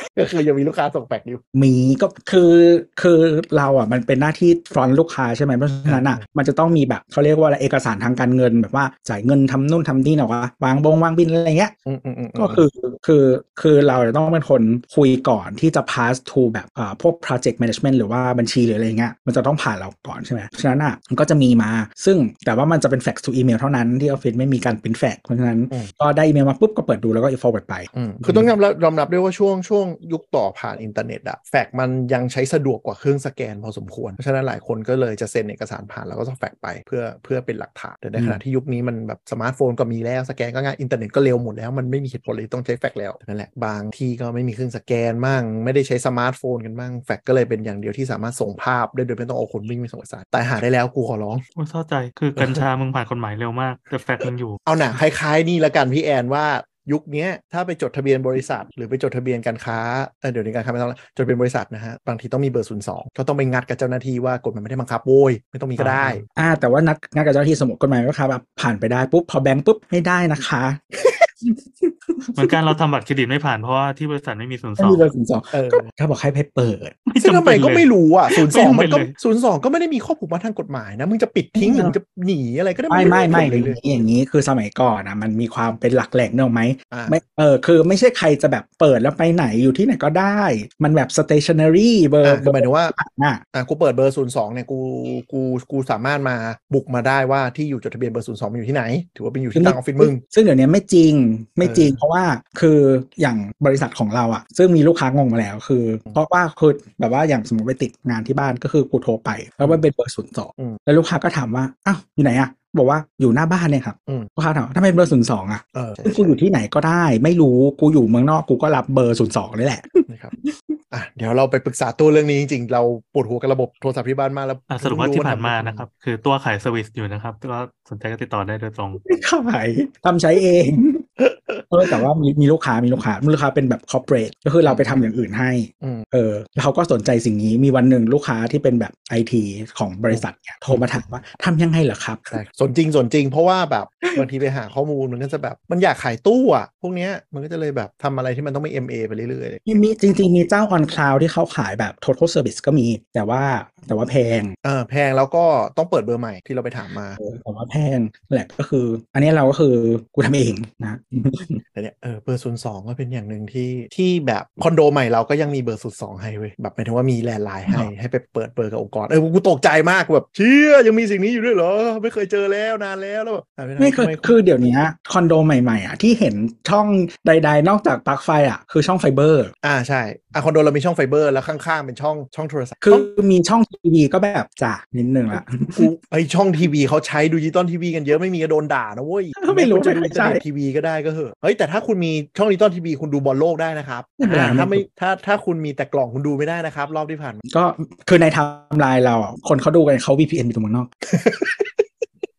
ก็คือยังมีลูกค้าส่งแฟกซ์อยู่ มีก็คือคือเราอ่ะมันเป็นหน้าที่ฟรอนต์ลูกค้าใช่ไหมเพราะฉะนั้นอ่ะมันจะต้องมีแบบเขาเรียกว่าอะไรเอกสารทางการเงินแบบว่าจ่ายเงินทำนู่นทำนี่หนอวะวางบงวางบินอะไรเงี้ย อืมอืมอืมม ก็คือคือคือเราจะต้องเป็นคนคุยก่อนที่จะ pass to แบบอ่าพวก project management หรือว่าบัญชีหรืออะไรเงี้ยมันจะต้องผ่านเราก่อนใช่ไหมฉะนั้นอ่ะมันก็จะมีมา ซึ่งแต่ว่ามันจะเป็น fax to email เท่านั้นที่ออฟฟิศไม่มีการเป็น fax เพราะฉะนั้นก็ได้อีเมลมาปุ๊บก็เปิดดูแล้วก็ forward ไป อืมคือต้องยอมรับยอมรับด้วยว่าช่วงช่วงยุคต่อผ่านอินเทอร์เน็ตอะแฟกซ์มันยังใช้สะดวกกว่าเครื่องสแกนพอสมควร เพราะฉะนั้นหลายคนก็เลยจะเซ็นเอกสารผ่านแล้วก็ส่งแฟกซ์ไปเพื่อเพื่อเป็นหลักฐานแต่ในขณะที่ยุคนี้มันแบบสมาร์ทโฟนก็มีแล้วสแกนก็ง่ายอินเทอร์เน็ตก็เร็วหมดแล้วมันไม่มีเหตุผลเลยต้องใช้แฟกซ์แล้วนั่นแหละบางที่ก็ไม่มีเครื่องสแกนมั่งไม่ได้ใช้สมาร์ทโฟนกันมั่งแฟกซ์ก็เลยเป็นอย่างเดียวที่สามารถส่งภาพได้โดยไม่ต้องเอาคนวิ่งไปส่งเอกสารแต่หาได้แล้วกูขอร้อง โอ้ยเศร้าใจคือกัญชามึงผ่านกฎหมายเร็วมาก แต่แฟกต์มึงอยู่ เอาหนะคล้าย ๆ นี่ละกันพี่แอนว่ายุคเนี้ยถ้าไปจดทะเบียนบริษัท หรือไปจดทะเบียนการค้าเอ่อเดี๋ยวนี้การค้าไม่ต้องละจดทะเป็นบริษัทนะฮะบางทีต้องมีเบอร์ศูนย์สองก็ต้องไปงัดกับเจ้าหน้าที่ว่ากฎหมันไม่ได้บังคับโว้ยไม่ต้องมีก็ได้ อ่าแต่ว่านัดงานกับเจ้าหน้าที่สมมติกฎหมายก็ครับผ่านไปได้ปุ๊บพอแบงค์ปุ๊บไม่ได้นะคะ เหมือนกันเราทำบัตรเครดิตไม่ผ่านเพราะว่าที่บริษัทไม่มีส่วนส ไม่ อง มีเบอร์ศูนย์สอง เออ ก็ถ้าบอกให้ไปเปิด ไม่ ซึ่ง จำ ทำไม เป็น ก็ เลย ไม่รู้อ่ะศูนย์สองมันไม่จำเป็น ก็ เลย ศูนย์สองก็ไม่ได้มีข้อผูกมัดทางกฎหมายนะมึงจะปิดทิ้งหรือมึงจะหนีอะไรก็ได้ ไม่ไม่ไม่ ด้ผล อ เลย ย่างนี้อย่างนี้คือสมัยก่อนนะมันมีความเป็นหลักแหล่งเนกอะไหม อ่ะ ไม่เออคือไม่ใช่ใครจะแบบเปิดแล้วไปไหนอยู่ที่ไหนก็ได้ มันแบบ stationary เบอ อ่ะ ร์ คือหมายถึงว่า น่ะ อ่ะกูเปิดเบอร์ 02เนี่ยกูกูกูสามารถมาบุกมาได้ว่าที่อยู่จดทะเบียนเบอร์ 02มันอยู่ที่ไหน ถือว่าเป็นอยู่ที่ตั้งออฟฟิศมึง ซึ่งเดี๋ยวนี้ไม่จริงไม่ เออ จริง เพราะว่าคืออย่างบริษัทของเราอะซึ่งมีลูกค้างงมาแล้วคือ เพราะว่าคือแบบว่าอย่างสมมติไปติดงานที่บ้านก็คือกูโทรไปแล้วมันเป็นเบอร์ศูนย์สอง อืม แล้วลูกค้าก็ถามว่าอ้าวอยู่ไหนอะบอกว่าอยู่หน้าบ้านเนี่ยครับ อืม ลูกค้าถามว่าทำไมเบอร์ศูนย์สองอะ เออใช่ ซึ่งกูอยู่ที่ไหนก็ได้ ไม่รู้กูอยู่เมืองนอกกูก็รับเบอร์ศูนย์สองนี่แหละ นะครับอ่ะเดี๋ยวเราไปปรึกษาตัวเรื่องนี้จริงๆ เราปวดหัวกับระบบโทรศัพท์ที่บ้านมากแล้ว อ่ะสรุปว่าที่ผ่านมา ทำไ นะครับ คือตัวขายเซอร์วิสอยู่นะครับก็สนใจก็ติดต่อได้โดยตรง ไม่ขายทำใช้เอง เออแต่ว่ามีมีลูกค้ามีลูกค้ามีลูกค้าเป็นแบบคอร์เปรสก็คือเราไปทำอย่างอื่นให้ อืม เออแล้วเขาก็สนใจสิ่งนี้มีวันหนึ่งลูกค้าที่เป็นแบบไอทีของบริษัทเนี่ยโทรมาถามว่าทำยังไงเหรอครับ ใช่สนจริงสนจริง เพราะว่าแบบ บางทีไปหาข้อมูลมันก็จะแบบมันอยากขายตู้อ่ะ พวกเนี้ยมันก็จะเลยแบบทำอะไรที่มันต้องไม่ MA ไปเรื่อยๆเลย มีมีจริง ๆ มีเจ้าออนคลาวที่เขาขายแบบ total service ก็มี แต่ว่าแต่ว่าแพง เออแพงแล้วก็ต้องเปิดเบอร์ใหม่ที่เราไปถามมา เออแต่ว่าแพงแหละก็คือ อันนี้เราก็คือกูทำเองนะ แต่เนี่ยเออเบอร์ศูนย์สองก็เป็นอย่างหนึ่งที่ที่แบบคอนโดใหม่เราก็ยังมีเบอร์ศูนย์สองให้เว้ยแบบหมายถึงว่ามีแลนด์ไลน์ให้ให้ไปเปิดเบอร์กับองค์กรเออกูตกใจมากแบบเชี่ยยังมีสิ่งนี้อยู่ด้วยเหรอไม่เคยเจอแล้วนานแล้วแล้วแบบอ่ะด้ ไม่เคย ทำ คือเดี๋ยวนี้คอนโดใหม่ๆอ่ะที่เห็นช่องใด ๆ นอกจากปลั๊กไฟอ่ะคือช่องไฟเบอร์ อ่าใช่อ่ะคอนโดเรามีช่องไฟเบอร์แล้วข้างๆ เป็นช่องช่องโทรศัพท์ คือมีช่องทีวีก็แบบจ้ะนิดนึงละ กูไอช่องทีวีเขาใช้ดูดิจิตอลทีวีกันเยอะไม่มีก็โดนด่านะเว้ย ไม่รู้ จะใช้ ใช่ ทีวีก็ได้ก็เหอะเฮ้ยแต่ถ้าคุณมีช่องดิจิตอลทีวีคุณดูบอลโลกได้นะครับอ่าถ้าไม่ถ้าถ้าคุณมีแต่กล่องคุณดูไม่ได้นะครับ รอบที่ผ่านมา ก็คือในไทม์ไลน์เราอ่ะคนเขาดูกันเขา VPN ไปตรงเมืองนอก